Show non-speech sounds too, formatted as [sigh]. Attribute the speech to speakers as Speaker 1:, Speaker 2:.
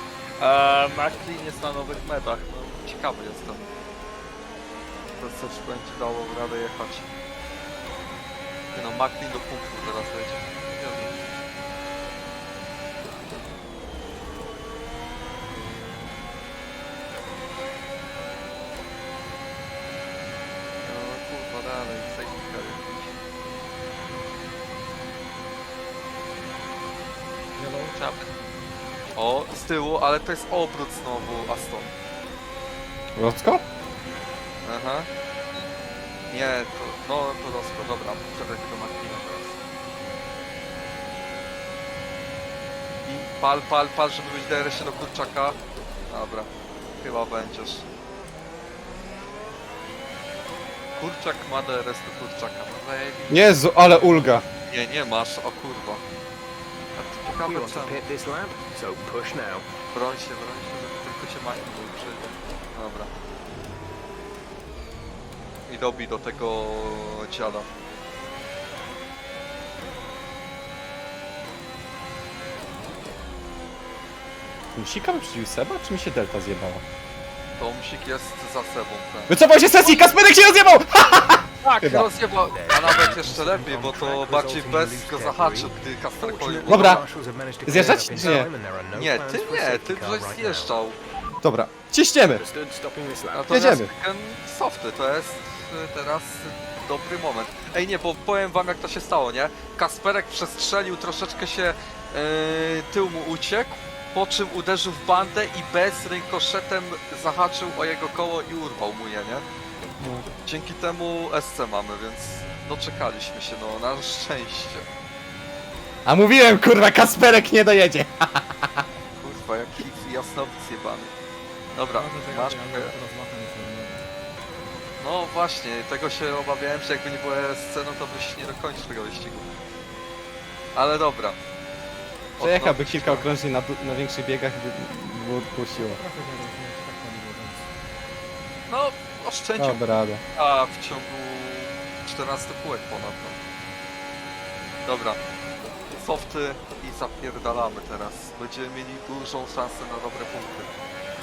Speaker 1: Eee, McLean jest na nowych medach. No, ciekawy jestem. To coś będzie dało radę jechać. Nie no, McLean do punktu teraz jedzie. Jezu. No kurwa dalej, car jakiś.
Speaker 2: Yellow.
Speaker 1: O, z tyłu, ale to jest obrót znowu Aston.
Speaker 3: Rocko?
Speaker 1: Aha. Nie, to, no to Rosko, dobra, przedaj tego Martina teraz. I pal, pal, pal, żeby być DRS-ie do kurczaka. Dobra, chyba będziesz. Kurczak ma DRS do kurczaka, no zajebi-
Speaker 3: Jezu, ale ulga.
Speaker 1: Nie, nie masz, o kurwa. A ty
Speaker 4: We
Speaker 1: ciekawe
Speaker 4: want to
Speaker 1: czemu.
Speaker 4: pit this lap, so push now.
Speaker 1: Broń się, broń się, żeby tylko cię Martin nie uprzyjdzie. Dobra. I dobi do tego dziada.
Speaker 3: Musika wyprzedził Seba, czy mi się Delta zjebała?
Speaker 1: Tomsik jest za sebą, ten.
Speaker 3: Wycofał się z sesji, Kasperek się rozjebał! [laughs]
Speaker 1: Tak,
Speaker 3: Chyba.
Speaker 1: rozjebał, a nawet jeszcze lepiej, bo to bardziej bez go zahaczył, gdy Kasper.
Speaker 3: Dobra. Zjeżdżać, nie?
Speaker 1: Nie, ty nie, ty
Speaker 4: now.
Speaker 1: zjeżdżał.
Speaker 3: Dobra, ciśniemy.
Speaker 1: Natomiast
Speaker 3: Jedziemy.
Speaker 1: ten softy to jest y, teraz dobry moment. Ej nie, bo powiem wam jak to się stało, nie? Kasperek przestrzelił, troszeczkę się yy, tył mu uciekł, po czym uderzył w bandę i bez rykoszetem zahaczył o jego koło i urwał mu je, nie? Dzięki temu SC mamy, więc doczekaliśmy się, no na szczęście.
Speaker 3: A mówiłem, kurwa, Kasperek nie dojedzie. [laughs]
Speaker 1: Kurwa, jaki jasnowic jebany. Dobra, masz... No właśnie, tego się obawiałem, że jakby nie było SC, no to byś nie dokończył tego wyścigu. Ale dobra.
Speaker 3: Przejechałby kilka okrążeń na, na większych biegach i by było
Speaker 2: czy tak.
Speaker 1: No, oszczędził
Speaker 3: Dobra, radę.
Speaker 1: a w ciągu 14 kółek ponad. No. Dobra. Softy i zapierdalamy teraz. Będziemy mieli dużą szansę na dobre punkty.